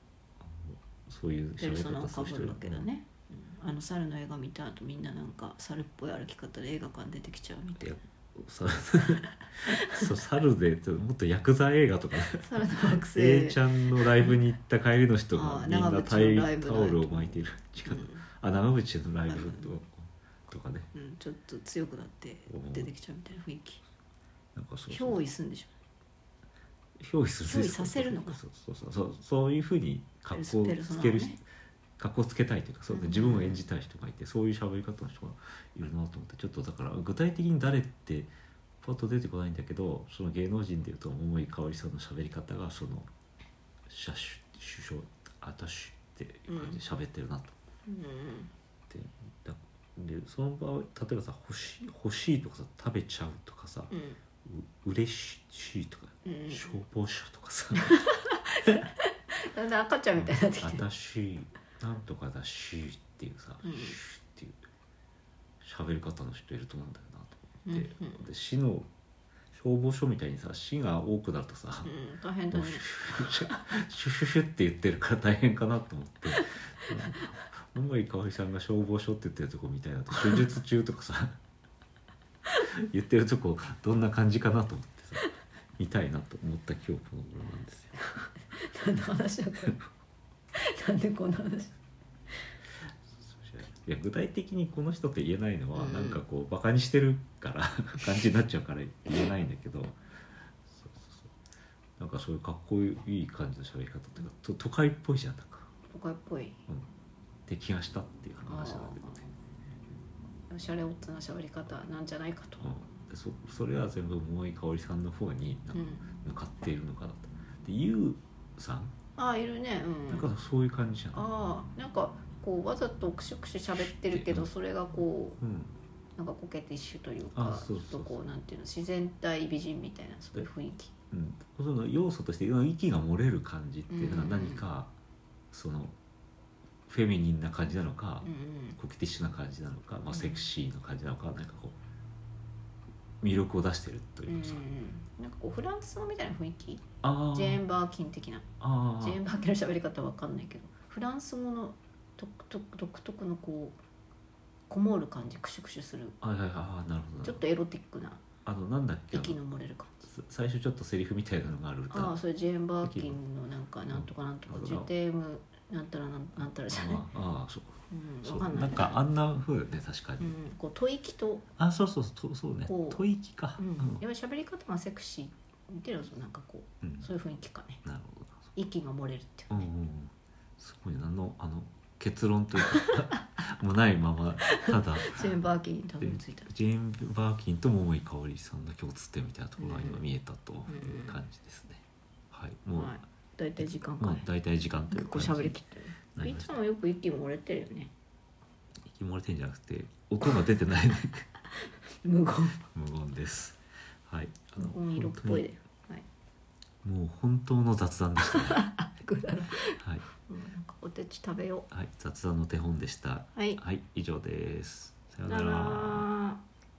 そういうペルソナをすかるぶ人るわけだね、うんあの猿の映画見た後みんななんか猿っぽい歩き方で映画館出てきちゃうみたいいなやさ そう猿でちょっともっとヤクザ映画とかね猿の惑星 A ちゃんのライブに行った帰りの人あーがみんな長タ渕のライイブタのオルを巻いてる時間、あ長渕のライブととかねうんうん、ちょっと強くなって出てきちゃうみたいな雰囲気なんかそうそう憑依するんでしょ憑依する憑依させるのかそうそうそうそうそういうふうに格好ペルソつナをける、ね格好つけたいというかそううん自分を演じたい人がいてそういう喋り方の人がいるなと思ってちょっとだから具体的に誰ってパッと出てこないんだけどその芸能人でいうと桃井かおりさんの喋り方がその「シャッシュ首相あたし」っていう感じで喋ってるなとうんうん思って、だでその場合例えばさ「欲しい欲しい」とかさ「食べちゃう」とかさうん「う嬉しい」とかう「ん消防車」とかさだんだん赤ちゃんみたいになってきてる私なんとかだしっていうさ、うんシュっていう喋り方の人いると思うんだよなとうんう思っんて、で市の消防署みたいにさ市が多くなるとさ、うん大変だもうねシュシュシュシュシュって言ってるから大変かなと思って桃井かおりさんが消防署って言ってるとこみたいなと手術中とかさ言ってるとこどんな感じかなと思ってさ見たいなと思った今日この頃なんですよ。何の話だこれなんでこんな話そうじゃないいや具体的にこの人って言えないのは、うんなんかこうバカにしてるから感じになっちゃうから言えないんだけどそうそうそうなんかそういうかっこいい感じの喋り方っていうかと都会っぽいじゃんなんか、都会っぽいうん、って気がしたっていう話なんだけどね、おしゃれオッズな喋り方なんじゃないかと、うん、でそそれは全部萌え香織さんの方になんうかん、向かっているのかなと。でゆうさんああいるねうんなんかそういう感じじゃん、ああなんかこうわざとくしゅくしゅ喋ってるけどそれがこううん、なんかコケティッシュというあかちそょうっそとうそうこうなんていうの自然体美人みたいなそういう雰囲気うん、その要素としてうん息が漏れる感じっていうのはうん何か、そのフェミニンな感じなのか、うんうんコケティッシュな感じなのか、うまんあ、セクシーな感じなのか、なんかこう魅力を出してるとうんういんうかさ、うんなんかこうフランス語みたいな雰囲気あジェーーン・バーキン的なあジェーーン・バーキンの喋り方わかんないけどフランス語の独特独特のこうこもる感じクシュクシュするあはいはいあーなるほどちょっとエロティックなあのなんだっけあの息の漏れる感じさ最初ちょっとセリフみたいなのがある歌ああそれジェーン・バーキンのなんかなんとかなんとかうんジュテームなんたらなんなんたらじゃないあーあーそううんそわうかんないなんかあんなふうね確かうに、んこう吐息とあそうそうそうそうねこう吐息か、ううんんやっぱり喋り方がセクシーっていうのはそうなんかこううんそういう雰囲気かねなるほど息が漏れるっていううんうんうんすごいなあのあの結論というかもうないままただ ジェーン・バーキンにたどり着いたジェーン・バーキンと桃井かおりさんの共通点みたいなところが今見えたという感じですね、はいもう、はい大体時間まかあね大体時間とい結う構感じ喋りきってなるりいましつたもよく息が漏れてるよね息漏れてんじゃなくて音が出てない無言無言ですはいあの無言色っぽいで本当にもう本当の雑談でしたねくだらんはい、うんなんかおてち食べよはい、雑談の手本でしたうはいはい以上ですさようなならら